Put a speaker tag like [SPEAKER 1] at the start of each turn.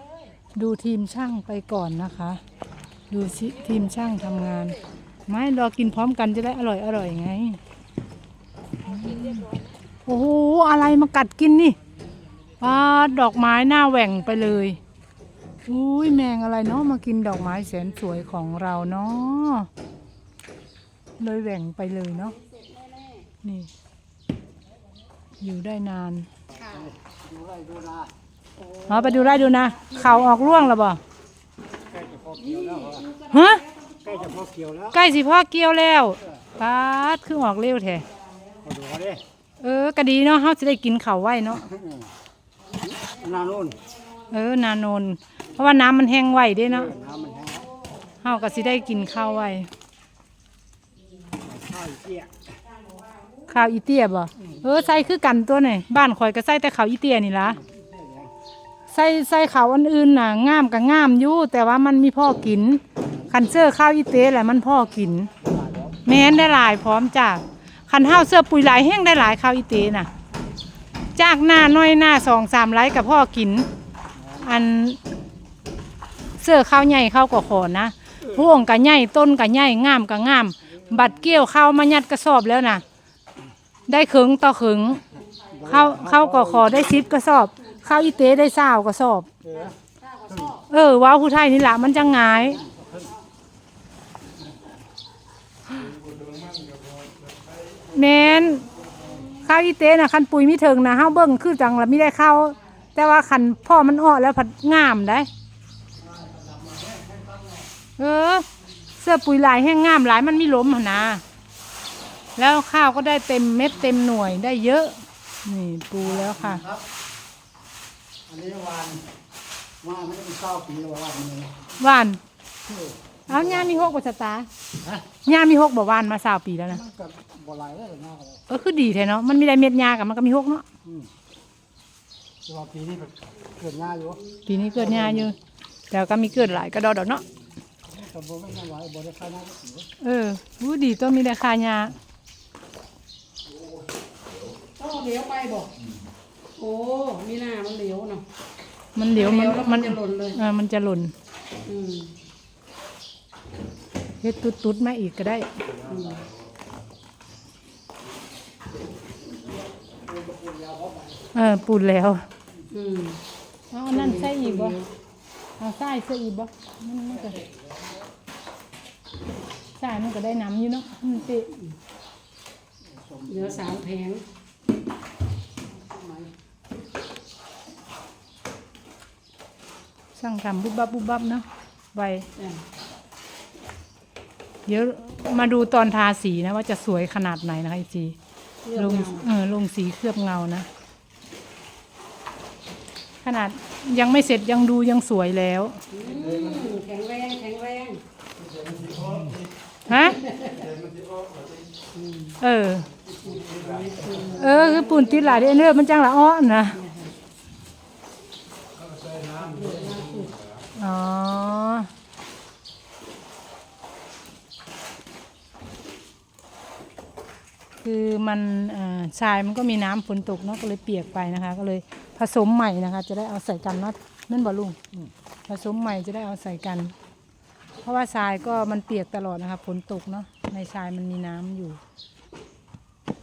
[SPEAKER 1] ดูทีมช่างไปก่อนนะคะ ดูสิทีมช่างทำงาน ไม่รอกินพร้อมกันจะได้อร่อยอร่อยไงโอ้โหอะไรมากัดกินนี่ปลาดอกไม้หน้าแหว่งไปเลยอุ้ยแมงอะไรเนาะมากินดอกไม้แสนสวยของเราเนาะ เลยแหว่งไปเลยเนาะนี่ อยู่ได้นานอ๋อไปดูไร่ดูนะเขาออกร่วงแล้วบ่
[SPEAKER 2] ใกล้จะพอเกี่ยวแล้ว
[SPEAKER 1] ฮะ
[SPEAKER 2] ใกล้จะพอเกี่ยวแล้ว
[SPEAKER 1] ใกล้สิพ่อเกี่ยวแล้วปาดคือออกเร็วแท้
[SPEAKER 2] มาดูเขาดิ
[SPEAKER 1] เออก็ดีเนาะเฮาสิได้กินข้าวไว้เนาะ
[SPEAKER 2] นาโน่น
[SPEAKER 1] เออนานนเพราะว่าน้ำมันแห้งไวเด้เนาะ
[SPEAKER 2] น้ำมันแห้ง
[SPEAKER 1] เฮาก็สิได้กินข้าวไว้
[SPEAKER 2] ข้าวเตี้ย
[SPEAKER 1] ข้าวอีเตี้ยบ่เออใส่คือกันตัวนี่บ้านข่อยก็ใส่แต่ข้าวอีเตี้ยนี่ล่ะใส่ใส่ข้าวอันอื่นน่ะงามก็งามอยู่แต่ว่ามันมีพ่อกินคันเสื้อข้าวอีเตี้ยแหละมันพ่อกิน แม้นได้หลายพร้อมจากคันเฮาเสื้อปุ๋ยหลายแห้งได้หลายข้าวอีเตน่ะ จากหน้าน้อยหน้าสองสามไร่กับพ่อกิน อันเสื้อข้าวใหญ่ข้าวก็ขอนะห่วงกับใหญ่ต้นกับใหญ่งามกับงาม บัดเกี้ยวเข้ามายัดกระสอบแล้วนะได้ขึงต่อขึงเข้าวข้าก็ขอได้ซิปกระสอบข้าวอีเตได้เศร้ากระสอบ เออว้าวผู้ไทยนี่แหละมันจะงายแมนข้าวอีเต้นะคันปุ๋ยมีเถิงนะเฮาเบิ่งคือจังละไม่ได้เข้าแต่ว่าคันพ่อมันอ้อแล้วผัดงามได้ เออ เสื้อปุ๋ยลายแห้งงามหลายมันมีล้มหนนะแล้วข้าวก็ได้เต็มเม็ดเต็มหน่วยได้เยอะ นี่ปูแล้วค่ะ
[SPEAKER 2] อันนี้วานว่าไม่ได้เป็นข้าวปีแล้วว่ามันเลย
[SPEAKER 1] หวาน เอาย่ามีหกบสตาร์ย่ามีหกบ่หวานมาสาวปีแล้วนะ
[SPEAKER 2] มันก็บ่ไหลแล้วหน้าก็เลย
[SPEAKER 1] เออคือดีแท้เนาะ มันมีได้เม็ดยากับมันก็มีหกเนาะ
[SPEAKER 2] แต่ว่าปีนี้เกิดง่ายอยู่
[SPEAKER 1] ปีนี้เกิดยาอยู่ แต่ก็มีเกิดหลายกระดอดอกเนาะ
[SPEAKER 2] แต่บ่ไม่ไหวบ่ได้ข้าวหน้าก็สิ
[SPEAKER 1] เออรู้ดีต้นมีราคายา
[SPEAKER 3] ต้องเหลียวไปบอกโอ้มีหน้ามันเหลียวเนาะ
[SPEAKER 1] มันเหลียวมัน
[SPEAKER 3] แล้ว
[SPEAKER 1] มั
[SPEAKER 3] มันนจะหล่นเลย
[SPEAKER 1] เออมันจะหล่น
[SPEAKER 3] อืม
[SPEAKER 1] เฮ็ดตุ๊ดตุ๊ดๆมาอีกก็ได้
[SPEAKER 3] อืม
[SPEAKER 1] เออปูนแล้ว
[SPEAKER 3] อืม
[SPEAKER 1] เอาอันนั่นใส่อีกบ่เอาใส่ใส่อีกบ่มันมันก็ ใส่มันก็ได้น้ำอยู่เนาะมันเตะ
[SPEAKER 3] เหลือสามแผง
[SPEAKER 1] สั่งทำบุบบับบุบบับเนาะไว
[SPEAKER 3] จ้ะ
[SPEAKER 1] เดี๋ยวมาดูตอนทาสีนะ ว่าจะสวยขนาดไหนนะคะไอจี
[SPEAKER 3] เลือก
[SPEAKER 1] ลง
[SPEAKER 3] เงา
[SPEAKER 1] เออลงสีเคลือบเงานะ ขนาดยังไม่เสร็จยังดูยังสวยแล้ว
[SPEAKER 3] อืมแข็งแรงแข็งแรง
[SPEAKER 1] ฮะเออ เออคือปุ่นติดหลายเดือนเนอมันจังละอ้อนะอ๋อคือมันเอ่อทรายมันก็มีน้ำฝนตกเนาะก็เลยเปียกไปนะคะ ก็เลยผสมใหม่นะคะ จะได้เอาใส่กันเนาะนั่นบ่ลุงผสมใหม่จะได้เอาใส่กัน เพราะว่าทรายก็มันเปียกตลอดนะคะฝนตกเนาะในทรายมันมีน้ำอยู่